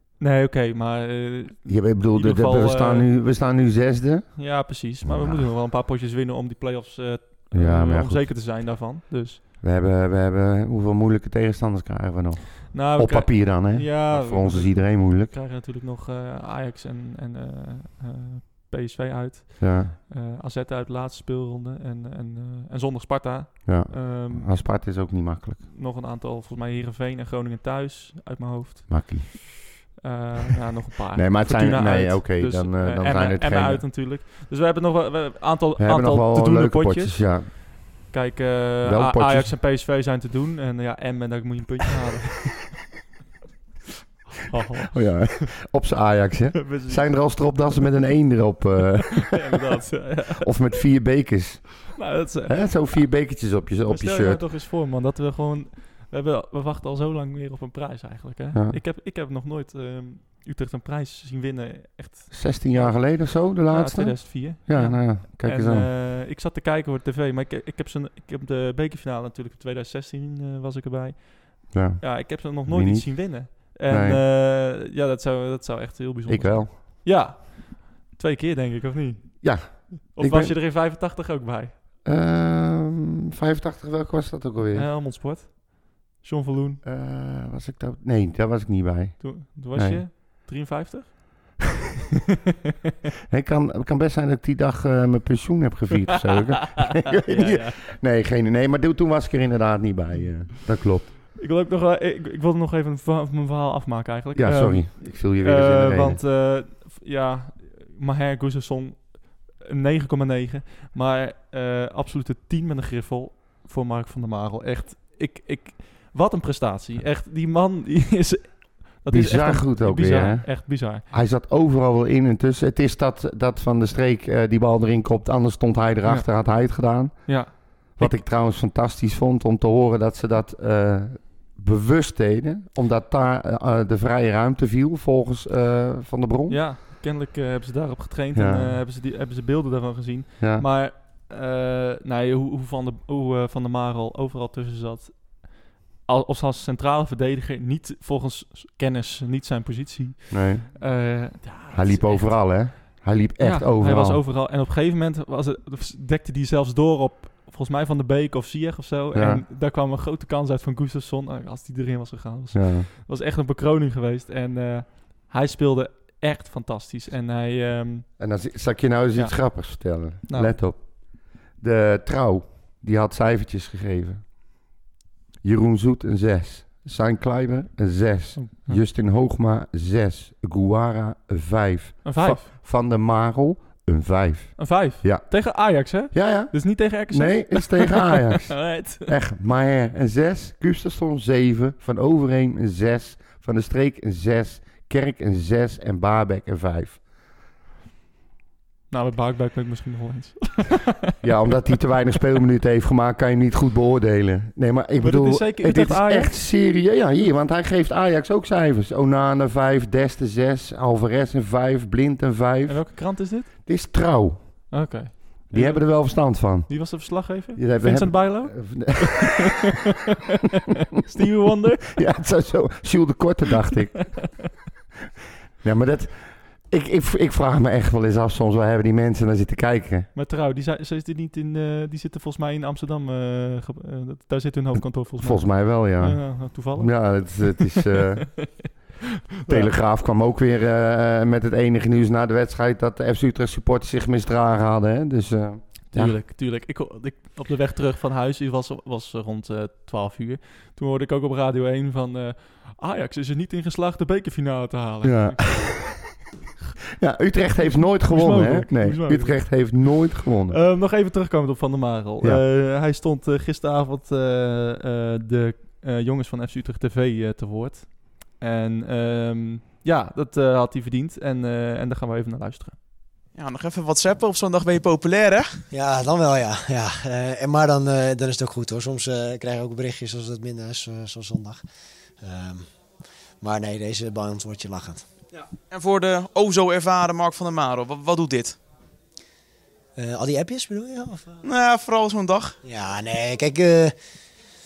Nee, oké, maar... eh, Je, ik bedoel, In ieder de- de- geval, we, staan eh, nu, we staan nu zesde. ja, precies. Maar we Ja. moeten nog wel een paar potjes winnen om die play-offs... eh, Ja, eh, maar ja, om goed. zeker te zijn daarvan. Dus, We hebben, we hebben hoeveel moeilijke tegenstanders krijgen we nog? nou, we Op krij- papier dan, hè? Ja, Maar we- voor ons is iedereen moeilijk. We krijgen natuurlijk nog eh, Ajax en, en eh, eh, PSV uit. Ja. eh AZ uit de laatste speelronde en, en, eh, en zonder Sparta. ja. Ehm, Maar Sparta is ook niet makkelijk. nog een aantal, volgens mij Heerenveen en Groningen thuis, uit mijn hoofd. Makkie. Eh, ja, nog een paar. Nee, maar het zijn- Fortuna nee, uit. oké, dan, eh, eh, dan Emmen- zijn het Emmen geen- uit natuurlijk. Dus we hebben nog wel we hebben een aantal, We aantal hebben nog wel te doen leuke potjes. potjes. ja. Kijk, eh, Wel A- potjes. Ajax en PSV zijn te doen. En eh, ja, Emmen, daar moet je een puntje halen. Oh, Oh ja, op zijn Ajax, hè? precies. Zijn er al stropdassen met een 1 erop? eh, Ja, inderdaad. ja. of met vier bekers? Nou, dat is, eh, Hè? Zo vier bekertjes op je, op je Maar Stel je nou shirt. toch eens voor, man, dat we gewoon... We, hebben, we wachten al zo lang meer op een prijs eigenlijk, hè? Ja. Ik, heb, ik heb nog nooit ehm, Utrecht een prijs zien winnen, echt... 16 jaar geleden of zo, de na laatste? Ja, 2004. nou ja, kijk en, eens aan. eh, ik zat te kijken op tv, maar ik, ik, heb, zo'n- ik heb de bekerfinale natuurlijk in 2016 eh, was ik erbij. ja. Ja, ik heb ze nog Wie nooit niet? iets zien winnen. En Nee. eh, ja, dat zou, dat zou echt heel bijzonder Ik wel. zijn. Ja, twee keer denk ik, of niet? Ja. Of Ik was ben- je er in 85 ook bij? Ehm 85, welke was dat ook alweer? Ja, Eh, Helmond Sport. John Verloen, Eh, was ik daar? Nee, daar was ik niet bij. toen, toen was Nee. je 53? Het kan, het kan best zijn dat ik die dag eh, mijn pensioen heb gevierd of zo. Ik weet niet. Nee, geen, nee, maar toen- toen was ik er inderdaad niet bij. eh. Dat klopt. Ik, wil ook nog, wel- ik, ik wilde nog even een verhaal- mijn verhaal afmaken eigenlijk. Ja, Ehm, sorry. Ik viel je weer eens in de eh, reden. want eh, f- ja, Maher Gustafsson een 9,9. Maar eh absolute 10 met een griffel voor Mark van der Marel. Echt, ik, ik, wat een prestatie. Echt, die man die is... Dat Bizar echt goed ook bizar, weer, hè? Echt bizar. Hij zat overal wel in en tussen. Het is dat, dat Van de Streek eh, die bal erin kopt. Anders stond hij erachter, had hij het gedaan. Ja, Wat ik trouwens fantastisch vond om te horen dat ze dat eh, bewust deden. Omdat daar eh, eh, de vrije ruimte viel volgens eh, Van der Bron. ja kennelijk eh, hebben ze daarop getraind Ja. en eh, hebben, ze die, hebben ze beelden daarvan gezien. Ja. Maar eh, nee, hoe, hoe, van de, hoe eh, Van der Marel overal tussen zat. Al- Of als centrale verdediger, niet volgens s- kennis, niet zijn positie. Nee. Eh, ja, Hij het is liep overal, hè? Hij liep echt ja, overal. Hij was overal. En op een gegeven moment was het, dekte hij zelfs door op, volgens mij, Van de Beek of Sieg of zo. Ja. En daar kwam een grote kans uit van Gustafsson, eh, als die erin was gegaan. Dus Ja. het was echt een bekroning geweest. En eh, hij speelde echt fantastisch. En hij... ehm, En dan zi- zal ik je nou eens Ja. iets grappigs vertellen. Nou. Let op. De trouw, die had cijfertjes gegeven. Jeroen Zoet een 6. Sein Kleiber een 6. Oh, ja. Justin Hoogma 6. Guara een 5. een vijf. Van der Marel een 5. Een vijf. Ja. Tegen Ajax, hè? Ja, ja. Dus niet tegen RKC? Nee, het is tegen Ajax. Alright. Echt, Maher een 6. Gustafsson 7. Van Overheem een 6. Van de Streek een 6. Kerk een 6. En Baarbek een 5. Nou, met Baakbuik ben ik misschien nog wel eens. Ja, omdat hij te weinig speelminuten heeft gemaakt, kan je hem niet goed beoordelen. Nee, maar ik dit bedoel, is zeker het is Utrecht-Ajax. echt serieus. Ja, hier, want hij geeft Ajax ook cijfers. Onana 5, Deste 6, Alvarez een 5, Blind een 5. En Het welke krant is dit? is trouw. Oké. Die hebben er wel verstand van. Wie was de verslaggever? Die hebben- Vincent Bijlo? Stevie Wonder? Ja, het zou zo. Jules de Korte, dacht ik. Ja, maar dat... Ik, ik, ik vraag me echt wel eens af soms, waar hebben die mensen naar zitten kijken? Maar trouw, die, zijn, zijn die, niet in, eh, die zitten volgens mij in Amsterdam. eh, ge- eh, dat- daar zit hun hoofdkantoor volgens mij. Volgens mij wel, ja. Ja, nou, toevallig. Ja, het, het is. eh, Telegraaf kwam ook weer eh, met het enige nieuws na de wedstrijd dat de FC Utrecht supporters zich misdragen hadden. Hè? Dus eh, Ja. Tuurlijk, tuurlijk. Ik, ho- ik, op de weg terug van huis, die was, was rond eh 12 uur. Toen hoorde ik ook op Radio 1 van... eh, Ajax is er niet in geslaagd de bekerfinale te halen. Ja. ja, Utrecht heeft nooit gewonnen. Hè? mogelijk, Nee, is mogelijk. Utrecht heeft nooit gewonnen. Eh, nog even terugkomend op Van der Marel. Ja. Eh, hij stond eh, gisteravond eh, eh, de eh, jongens van FC Utrecht TV eh, te woord. En ehm, ja, dat eh, had hij verdiend. En, eh, en daar gaan we even naar luisteren. Ja, nog even WhatsAppen. Op zondag ben je populair, hè? Ja, dan wel ja. ja. Eh, en maar dan, eh, dan is het ook goed hoor. Soms eh krijg ik ook berichtjes als het minder is, eh, zoals zondag. Ehm, maar nee, deze bij ons wordt je lachend. En voor de o zo ervaren Mark van der Maro, wat, wat doet dit? Eh, al die appjes bedoel je? Of, eh? Nou, vooral zo'n dag. Ja, nee, kijk, eh, eh,